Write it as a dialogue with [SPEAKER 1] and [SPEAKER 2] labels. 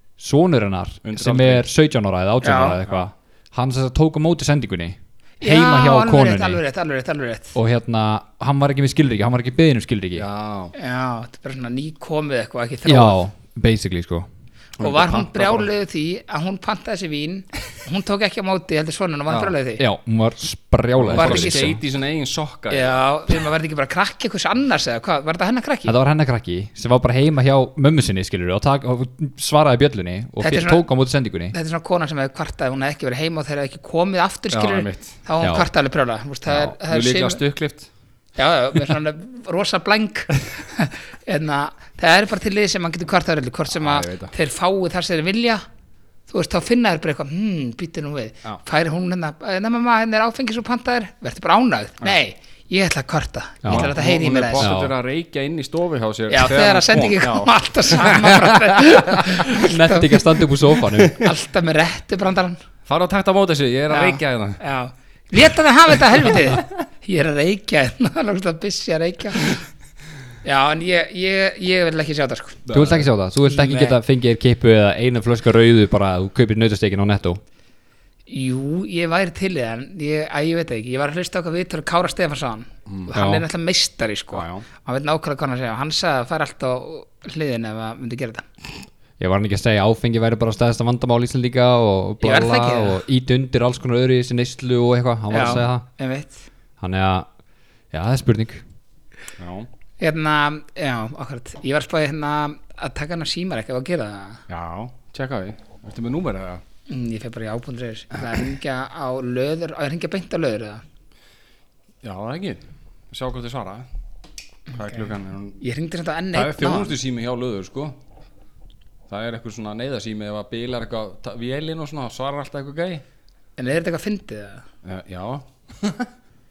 [SPEAKER 1] sonur hennar
[SPEAKER 2] Undir
[SPEAKER 1] sem
[SPEAKER 2] aldri.
[SPEAKER 1] er 17 ára eða 18
[SPEAKER 3] Já.
[SPEAKER 1] ára eða eitthvað hann sem sagt tók á móti sendingunni heima hjá
[SPEAKER 3] alveg rétt,
[SPEAKER 1] konunni
[SPEAKER 3] Alveg rétt, alveg rétt, alveg rétt
[SPEAKER 1] og hérna, hann var ekki með skilriki hann var ekki beðin um skilriki
[SPEAKER 2] Já,
[SPEAKER 3] Já, þetta er bara svona nýkomið eitthvað, ekki þróað
[SPEAKER 1] Já, basically sko
[SPEAKER 3] Og var hún
[SPEAKER 2] Panta bara.
[SPEAKER 3] brjáluð því að hún pantaði sér vín Hún tók ekki á móti, heldur svona, hún var brjáluð því
[SPEAKER 1] Já, hún var sprjálega
[SPEAKER 3] Var
[SPEAKER 2] bara
[SPEAKER 3] ekki-
[SPEAKER 2] skeit í sinna eigin sokka
[SPEAKER 3] Já, við maður verði ekki bara krakki einhvers annars eða hvað, var þetta hennar krakki?
[SPEAKER 1] Þetta var hennar krakki sem var bara heima hjá mömmu sinni skilur og, tak, og svaraði bjöllunni og
[SPEAKER 3] Þetta er
[SPEAKER 1] fyrir,
[SPEAKER 3] svona-
[SPEAKER 1] tók á móti sendingunni
[SPEAKER 3] Þetta er svona kona sem hefði kvartað, hún hefði ekki verið heima og þeir hefði ekki komið aftur
[SPEAKER 2] Já,
[SPEAKER 3] skilur
[SPEAKER 2] einmitt.
[SPEAKER 3] Þá var
[SPEAKER 1] Já.
[SPEAKER 3] hún kvartað alveg brjála Það er, það
[SPEAKER 2] Mjög
[SPEAKER 3] er
[SPEAKER 2] líklega
[SPEAKER 3] sum-
[SPEAKER 2] stökklift
[SPEAKER 3] Já, já, með svona rosa blank en að það er bara til lið sem mann getur hvort það er hvort sem
[SPEAKER 2] Já,
[SPEAKER 3] að
[SPEAKER 2] ég veit það.
[SPEAKER 3] þeir fái þar sem þeir vilja þú veist, þá finna þér bara eitthvað hmm, býttu nú við,
[SPEAKER 2] Já.
[SPEAKER 3] færi hún hérna nema mamma, henni er áfengis og pantaðir verður bara ánægð, nei, ég ætla að kvarta ég ætla að þetta heyri í mér
[SPEAKER 2] er
[SPEAKER 3] aðeins
[SPEAKER 2] bótt
[SPEAKER 1] aðeins.
[SPEAKER 2] að vera að reykja inn í stofu hjá sér
[SPEAKER 3] Já, þegar að sendi ekki
[SPEAKER 2] kom
[SPEAKER 3] koma alltaf saman
[SPEAKER 1] Nett ekki að standa upp úr sófanum
[SPEAKER 3] alltaf með réttu brandarann
[SPEAKER 2] Það er að takta á móti þessu, ég er að
[SPEAKER 3] Já.
[SPEAKER 2] reykja hérna
[SPEAKER 3] Já, leta þið hafa þetta helvitið Ég er að reykja hérna, Það er lókst að byssi að reykja Já, en ég, ég, ég vil ekki sjá það sko
[SPEAKER 1] Þú vilt ekki sjá það, þú vilt ekki
[SPEAKER 3] Nei.
[SPEAKER 1] geta fengið þér kippu eða eina flöska rauðu bara að þú kaupir nautastekin á netto
[SPEAKER 3] Jú, ég væri til í það en ég, að, ég veit það ekki, ég var að hlusta okkar viðtölu Kára Stefansson og hann
[SPEAKER 1] Já.
[SPEAKER 3] er náttúrulega meistari sko
[SPEAKER 2] Já, já.
[SPEAKER 3] hann veit nákvæmlega hvað hann að segja hann sagði að það fær allt á hliðin ef að myndi gera þetta
[SPEAKER 1] Ég var hann ekki að segja áfengi væri bara staðasta vandamál Íslandíka og
[SPEAKER 3] Ég verð það
[SPEAKER 1] blala
[SPEAKER 3] ekki, eða?
[SPEAKER 1] og ít undir alls konar öðru í þessi neyslu og eitthvað, hann var að segja það
[SPEAKER 3] Já, ég veit
[SPEAKER 1] Þannig að, já það er spurning
[SPEAKER 2] Já,
[SPEAKER 3] Hérna, já, akkurat Ég var spáðið hérna að taka hann að símar ekki að gera það
[SPEAKER 2] já, tjekka því Ertu með númerið það?
[SPEAKER 3] Mm, ég fer bara í ábúndriðis. Það er að ringja á löður, að ringja beint á löður eða?
[SPEAKER 2] Já, það er ekki Sjá hvað þið svara Hvað er klukkan? Er hún...
[SPEAKER 3] Ég ringdi þetta enn
[SPEAKER 2] Það er
[SPEAKER 3] eitt
[SPEAKER 2] þjónustu sími hjá löður sko Það er eitthvað svona neyðasími ef að bílar eitthvað ta- vélin og svona þá svarar alltaf eitthvað gæi
[SPEAKER 3] En er þetta eitthvað fyndið eða?
[SPEAKER 2] Eh, Já,